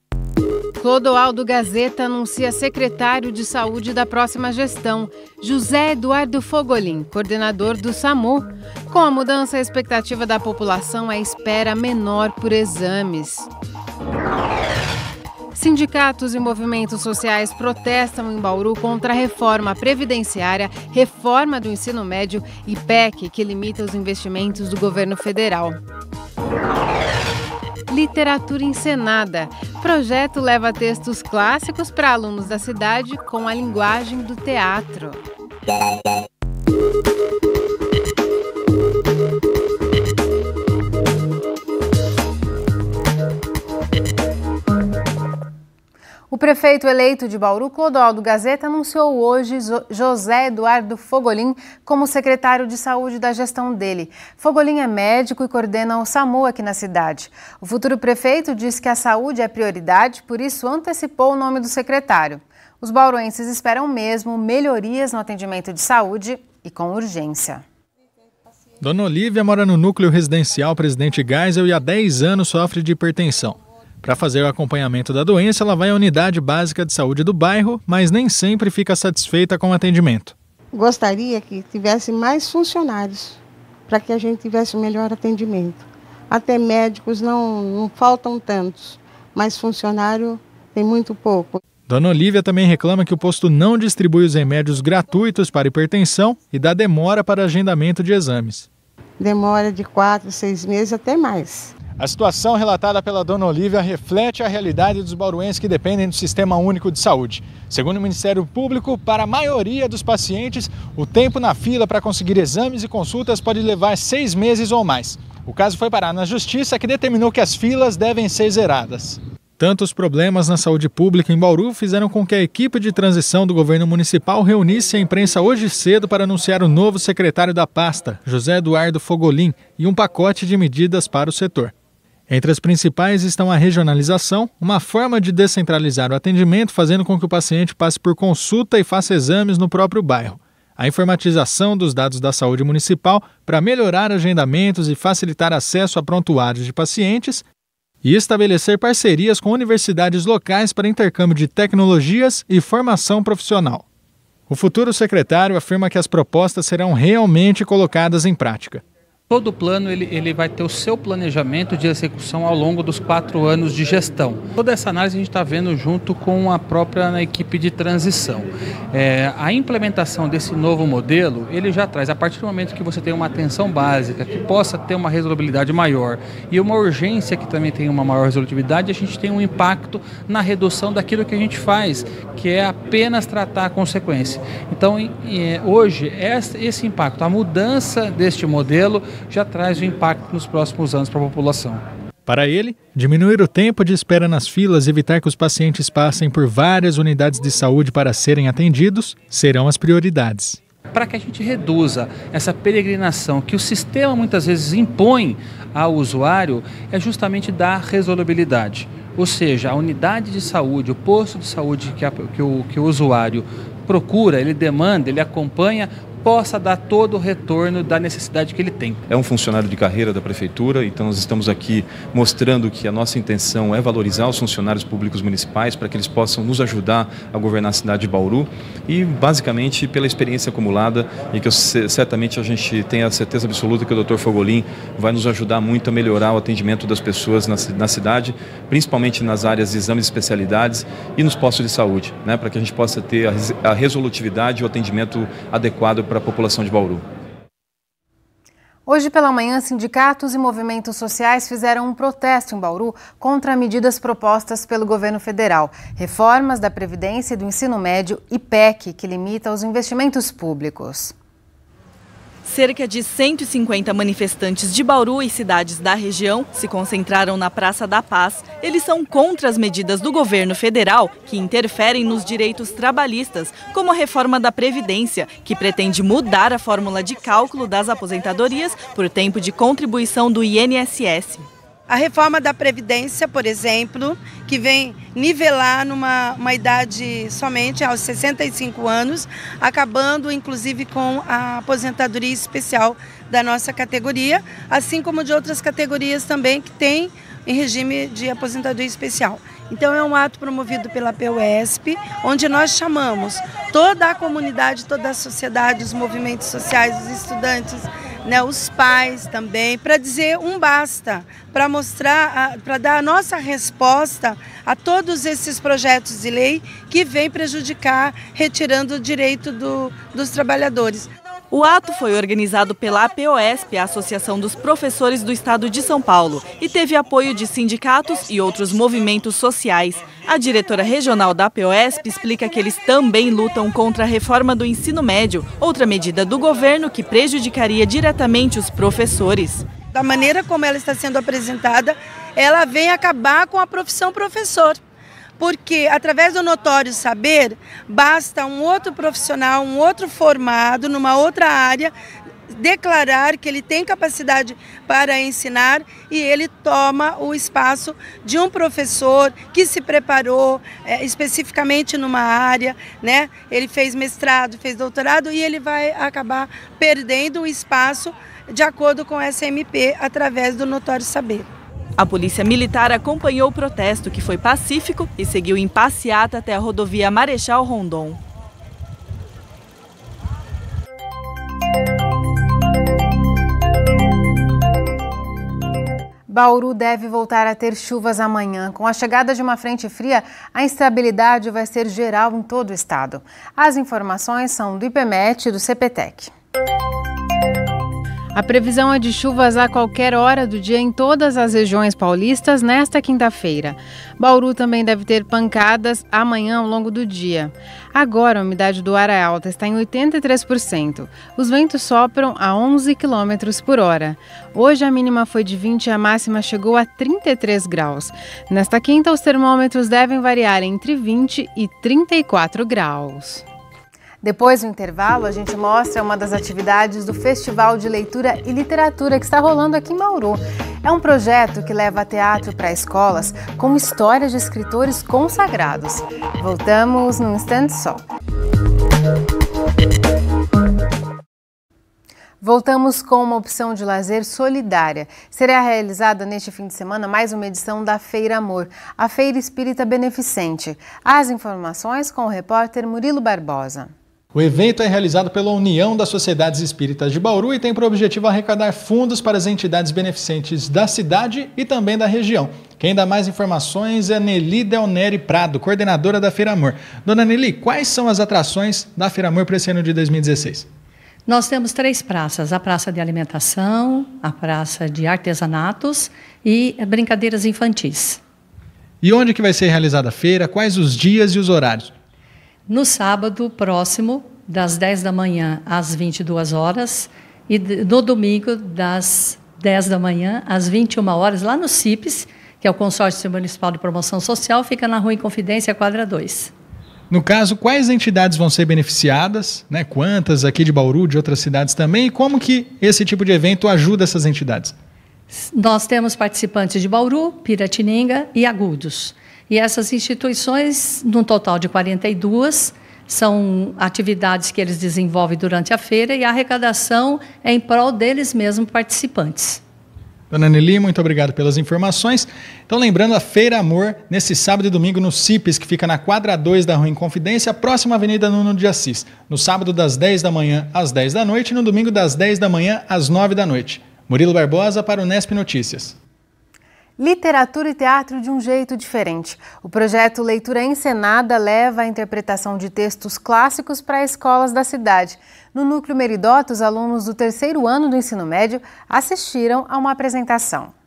Clodoaldo Gazeta anuncia secretário de saúde da próxima gestão, José Eduardo Fogolin, coordenador do SAMU. Com a mudança, a expectativa da população é espera menor por exames. Sindicatos e movimentos sociais protestam em Bauru contra a reforma previdenciária, reforma do ensino médio e PEC, que limita os investimentos do governo federal. Literatura Encenada. Projeto leva textos clássicos para alunos da cidade com a linguagem do teatro. O prefeito eleito de Bauru, Clodoaldo Gazeta, anunciou hoje José Eduardo Fogolin como secretário de saúde da gestão dele. Fogolin é médico e coordena o SAMU aqui na cidade. O futuro prefeito disse que a saúde é prioridade, por isso antecipou o nome do secretário. Os bauruenses esperam mesmo melhorias no atendimento de saúde e com urgência. Dona Olívia mora no núcleo residencial Presidente Geisel e há 10 anos sofre de hipertensão. Para fazer o acompanhamento da doença, ela vai à unidade básica de saúde do bairro, mas nem sempre fica satisfeita com o atendimento. Gostaria que tivesse mais funcionários para que a gente tivesse um melhor atendimento. Até médicos não, não faltam tantos, mas funcionário tem muito pouco. Dona Olívia também reclama que o posto não distribui os remédios gratuitos para hipertensão e dá demora para agendamento de exames. Demora de quatro, seis meses até mais. A situação relatada pela dona Olívia reflete a realidade dos bauruenses que dependem do Sistema Único de Saúde. Segundo o Ministério Público, para a maioria dos pacientes, o tempo na fila para conseguir exames e consultas pode levar seis meses ou mais. O caso foi parar na Justiça, que determinou que as filas devem ser zeradas. Tantos problemas na saúde pública em Bauru fizeram com que a equipe de transição do governo municipal reunisse a imprensa hoje cedo para anunciar o novo secretário da pasta, José Eduardo Fogolin, e um pacote de medidas para o setor. Entre as principais estão a regionalização, uma forma de descentralizar o atendimento, fazendo com que o paciente passe por consulta e faça exames no próprio bairro. A informatização dos dados da saúde municipal para melhorar agendamentos e facilitar acesso a prontuários de pacientes e estabelecer parcerias com universidades locais para intercâmbio de tecnologias e formação profissional. O futuro secretário afirma que as propostas serão realmente colocadas em prática. Todo plano ele, ele vai ter o seu planejamento de execução ao longo dos quatro anos de gestão. Toda essa análise a gente está vendo junto com a própria equipe de transição. É, a implementação desse novo modelo, ele já traz, a partir do momento que você tem uma atenção básica, que possa ter uma resolutividade maior e uma urgência que também tem uma maior resolutividade, a gente tem um impacto na redução daquilo que a gente faz, que é apenas tratar a consequência. Então, é, hoje, esse impacto, a mudança deste modelo, já traz um impacto nos próximos anos para a população. Para ele, diminuir o tempo de espera nas filas e evitar que os pacientes passem por várias unidades de saúde para serem atendidos serão as prioridades. Para que a gente reduza essa peregrinação que o sistema muitas vezes impõe ao usuário, é justamente dar resolubilidade. Ou seja, a unidade de saúde, o posto de saúde que, a, que, o, que o usuário procura, ele demanda, ele acompanha, possa dar todo o retorno da necessidade que ele tem. É um funcionário de carreira da prefeitura, então nós estamos aqui mostrando que a nossa intenção é valorizar os funcionários públicos municipais para que eles possam nos ajudar a governar a cidade de Bauru e basicamente pela experiência acumulada e que eu, certamente a gente tem a certeza absoluta que o Dr. Fogolin vai nos ajudar muito a melhorar o atendimento das pessoas na, na cidade, principalmente nas áreas de exames e especialidades e nos postos de saúde, né, para que a gente possa ter a, a resolutividade e o atendimento adequado para para a população de Bauru. Hoje pela manhã, sindicatos e movimentos sociais fizeram um protesto em Bauru contra medidas propostas pelo governo federal, reformas da Previdência e do ensino médio e PEC, que limita os investimentos públicos. Cerca de 150 manifestantes de Bauru e cidades da região se concentraram na Praça da Paz. Eles são contra as medidas do governo federal que interferem nos direitos trabalhistas, como a reforma da Previdência, que pretende mudar a fórmula de cálculo das aposentadorias por tempo de contribuição do INSS. A reforma da Previdência, por exemplo, que vem nivelar numa uma idade somente aos 65 anos, acabando inclusive com a aposentadoria especial da nossa categoria, assim como de outras categorias também que têm em regime de aposentadoria especial. Então é um ato promovido pela PUESP, onde nós chamamos toda a comunidade, toda a sociedade, os movimentos sociais, os estudantes, né, os pais também, para dizer um basta, para mostrar, para dar a nossa resposta a todos esses projetos de lei que vêm prejudicar, retirando o direito do, dos trabalhadores. O ato foi organizado pela APOSP, a Associação dos Professores do Estado de São Paulo, e teve apoio de sindicatos e outros movimentos sociais. A diretora regional da APOSP explica que eles também lutam contra a reforma do ensino médio, outra medida do governo que prejudicaria diretamente os professores. Da maneira como ela está sendo apresentada, ela vem acabar com a profissão professor porque através do notório saber, basta um outro profissional, um outro formado numa outra área declarar que ele tem capacidade para ensinar e ele toma o espaço de um professor que se preparou é, especificamente numa área, né? Ele fez mestrado, fez doutorado e ele vai acabar perdendo o espaço de acordo com essa MP através do notório saber. A polícia militar acompanhou o protesto, que foi pacífico, e seguiu em passeata até a rodovia Marechal Rondon. Bauru deve voltar a ter chuvas amanhã. Com a chegada de uma frente fria, a instabilidade vai ser geral em todo o estado. As informações são do IPMET e do CPTEC. A previsão é de chuvas a qualquer hora do dia em todas as regiões paulistas nesta quinta-feira. Bauru também deve ter pancadas amanhã ao longo do dia. Agora a umidade do ar é alta, está em 83%. Os ventos sopram a 11 km por hora. Hoje a mínima foi de 20 e a máxima chegou a 33 graus. Nesta quinta, os termômetros devem variar entre 20 e 34 graus. Depois do intervalo, a gente mostra uma das atividades do Festival de Leitura e Literatura que está rolando aqui em Bauru. É um projeto que leva teatro para escolas com histórias de escritores consagrados. Voltamos num instante só. Voltamos com uma opção de lazer solidária. Será realizada neste fim de semana mais uma edição da Feira Amor, a Feira Espírita Beneficente. As informações com o repórter Murilo Barbosa. O evento é realizado pela União das Sociedades Espíritas de Bauru e tem por objetivo arrecadar fundos para as entidades beneficentes da cidade e também da região. Quem dá mais informações é Nelly Del Neri Prado, coordenadora da Feira Amor. Dona Nelly, quais são as atrações da Feira Amor para esse ano de 2016? Nós temos três praças: a praça de alimentação, a praça de artesanatos e brincadeiras infantis. E onde que vai ser realizada a feira? Quais os dias e os horários? No sábado próximo, das 10 da manhã às 22 horas, e no domingo, das 10 da manhã às 21 horas, lá no CIPES, que é o Consórcio Municipal de Promoção Social, fica na Rua Inconfidência, quadra 2. No caso, quais entidades vão ser beneficiadas, né? quantas aqui de Bauru, de outras cidades também, e como que esse tipo de evento ajuda essas entidades? Nós temos participantes de Bauru, Piratininga e Agudos. E essas instituições, num total de 42, são atividades que eles desenvolvem durante a feira e a arrecadação é em prol deles mesmos participantes. Dona Nelly, muito obrigado pelas informações. Então, lembrando a Feira Amor, nesse sábado e domingo no CIPES, que fica na quadra 2 da Rua Inconfidência, próxima Avenida Nuno de Assis. No sábado, das 10 da manhã às 10 da noite e no domingo, das 10 da manhã às 9 da noite. Murilo Barbosa para o Nesp Notícias literatura e teatro de um jeito diferente. O projeto Leitura Encenada leva a interpretação de textos clássicos para escolas da cidade. No Núcleo Meridota, os alunos do terceiro ano do ensino médio assistiram a uma apresentação.